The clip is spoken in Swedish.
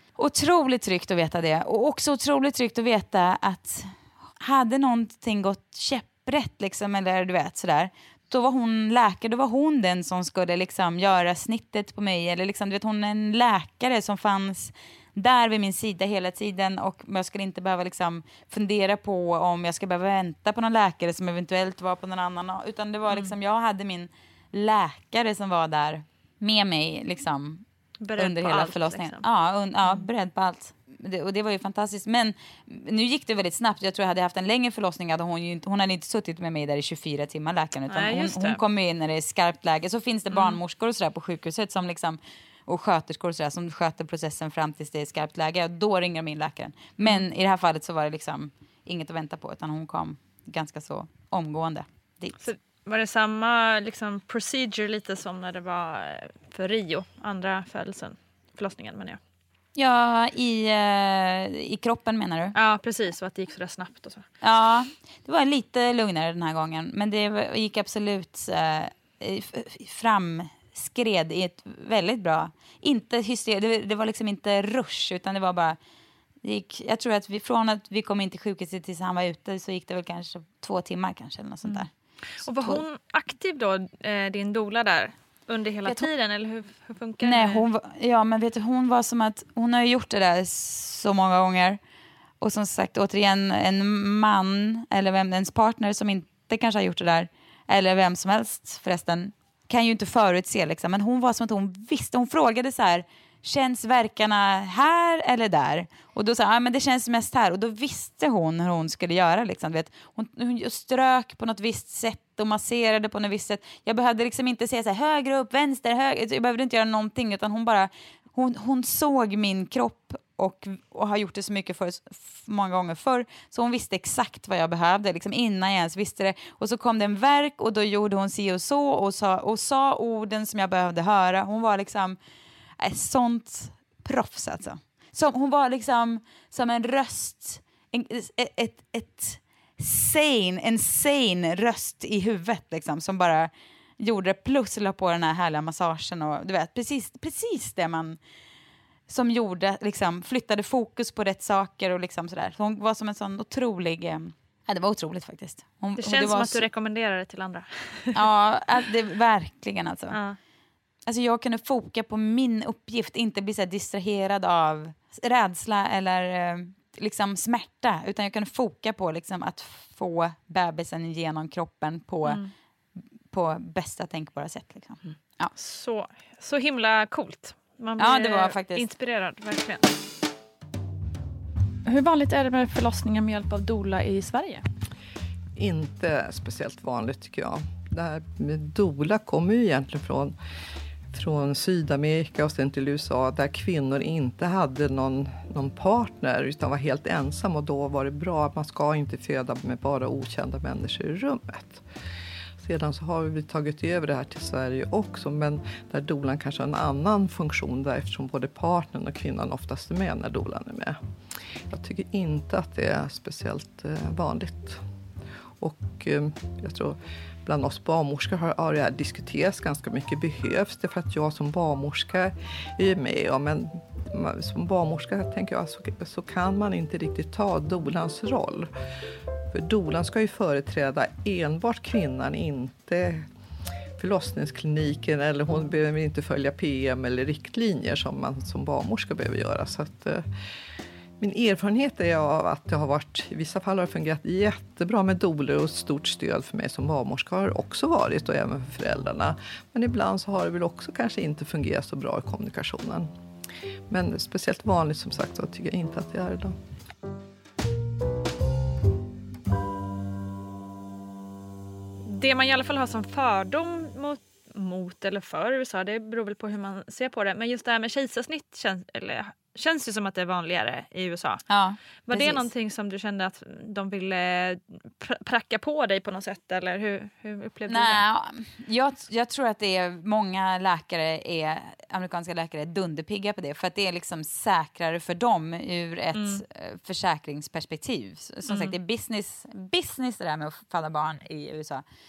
Otroligt tryggt att veta det. Och också otroligt tryggt att veta att hade någonting gått käpprätt, liksom, eller du vet sådär, då var hon läkare, då var hon den som skulle liksom göra snittet på mig. Eller liksom, du vet, hon är en läkare som fanns där vid min sida hela tiden och jag skulle inte behöva liksom fundera på om jag ska behöva vänta på någon läkare som eventuellt var på någon annan. Utan det var mm. liksom, jag hade min läkare som var där med mig liksom, under hela allt, förlossningen. Liksom. Ja, un, ja, mm. beredd på allt. Det, och det var ju fantastiskt. Men nu gick det väldigt snabbt. Jag tror jag hade haft en längre förlossning hade hon, inte, hon hade inte suttit med mig där i 24 timmar läkaren. Utan Nej, hon, hon kom in när det är skarpt läge. Så finns det mm. barnmorskor och sådär på sjukhuset som liksom och sköterskor och sådär, som sköter processen fram tills det är skarpt läge. Då ringer de in läkaren. Men mm. i det här fallet så var det liksom inget att vänta på utan hon kom ganska så omgående dit. Så var det samma liksom, procedure lite som när det var för Rio, andra födelsen? förlossningen menar jag. Ja, i, eh, i kroppen menar du? Ja, precis. Och att det gick så där snabbt och så. Ja, det var lite lugnare den här gången. Men det gick absolut eh, framskred i ett väldigt bra... Inte hysteria, det, det var liksom inte rush, utan det var bara... Det gick, jag tror att vi, från att vi kom in till sjukhuset tills han var ute så gick det väl kanske två timmar kanske. Eller något sånt där. Och var hon aktiv då, eh, din dola där, under hela Jag tiden? Eller hur, hur funkar Nej, det? hon, var- ja, men vet du, hon var som att hon har gjort det där så många gånger. Och som sagt, återigen, en man eller vem, ens partner som inte kanske har gjort det där, eller vem som helst förresten, kan ju inte förutse. Liksom. Men hon var som att hon visste. Hon frågade så här, känns verkarna här eller där? Och då sa ah, men det känns mest här. Och då visste hon hur hon skulle göra. Liksom. Vet, hon, hon strök på något visst sätt och masserade på något visst sätt. Jag behövde liksom inte säga så här, höger upp, vänster, höger. Alltså, jag behövde inte göra någonting, utan hon bara, hon, hon såg min kropp och, och har gjort det så mycket för, många gånger förr. Så hon visste exakt vad jag behövde liksom innan jag ens visste det. Och så kom det en verk och då gjorde hon si och så och sa, och sa orden som jag behövde höra. Hon var liksom ett sånt proffs alltså. Som, hon var liksom som en röst, en, ett, ett, ett sane, en sane röst i huvudet liksom som bara gjorde det plus la på den här härliga massagen och du vet precis, precis det man som gjorde, liksom, flyttade fokus på rätt saker och liksom sådär. Så hon var som en sån otrolig... Eh, ja, det var otroligt faktiskt. Hon, Det känns var som att du rekommenderar det till andra. Ja, det, verkligen alltså. Ja. Alltså jag kunde foka på min uppgift, inte bli så distraherad av rädsla eller eh, liksom smärta. Utan jag kunde foka på liksom att få bebisen genom kroppen på, Mm. på bästa tänkbara sätt. Liksom. Ja. Så, så himla coolt. Man Ja, blir det var faktiskt. inspirerad, verkligen. Hur vanligt är det med förlossningar med hjälp av doula i Sverige? Inte speciellt vanligt tycker jag. Det här med doula kommer ju egentligen från, från Sydamerika och sen till USA där kvinnor inte hade någon, någon partner utan var helt ensam och då var det bra att man ska inte föda med bara okända människor i rummet. Sedan så har vi tagit över det här till Sverige också men där dolan kanske har en annan funktion där eftersom både partnern och kvinnan oftast är med när dolan är med. Jag tycker inte att det är speciellt eh, vanligt. Och eh, jag tror bland oss barnmorskor har, har det här diskuterats ganska mycket. Behövs det för att jag som barnmorska är med? om men som barnmorska tänker jag så, så kan man inte riktigt ta dolans roll. För dolan ska ju företräda enbart kvinnan, inte förlossningskliniken eller hon behöver inte följa PM eller riktlinjer som man som barnmorska behöver göra. Så att, eh, min erfarenhet är av att det har varit, i vissa fall har det fungerat jättebra med doulor och stort stöd för mig som barnmorska har det också varit och även för föräldrarna. Men ibland så har det väl också kanske inte fungerat så bra i kommunikationen. Men speciellt vanligt som sagt så tycker jag inte att det är idag. Det man i alla fall har som fördom mot, mot eller för USA, det beror väl på hur man ser på det. Men just det här med kejsarsnitt känns, eller, känns ju som att det är vanligare i USA. Ja, Var det precis. någonting som du kände att de ville pr- pracka på dig på något sätt? Eller hur, hur upplevde Nej, jag, jag tror att det är många läkare, är, amerikanska läkare, är dunderpigga på det. För att det är liksom säkrare för dem ur ett Mm. eh, försäkringsperspektiv. Som Mm. sagt, det är business, business det där med att föda barn i USA.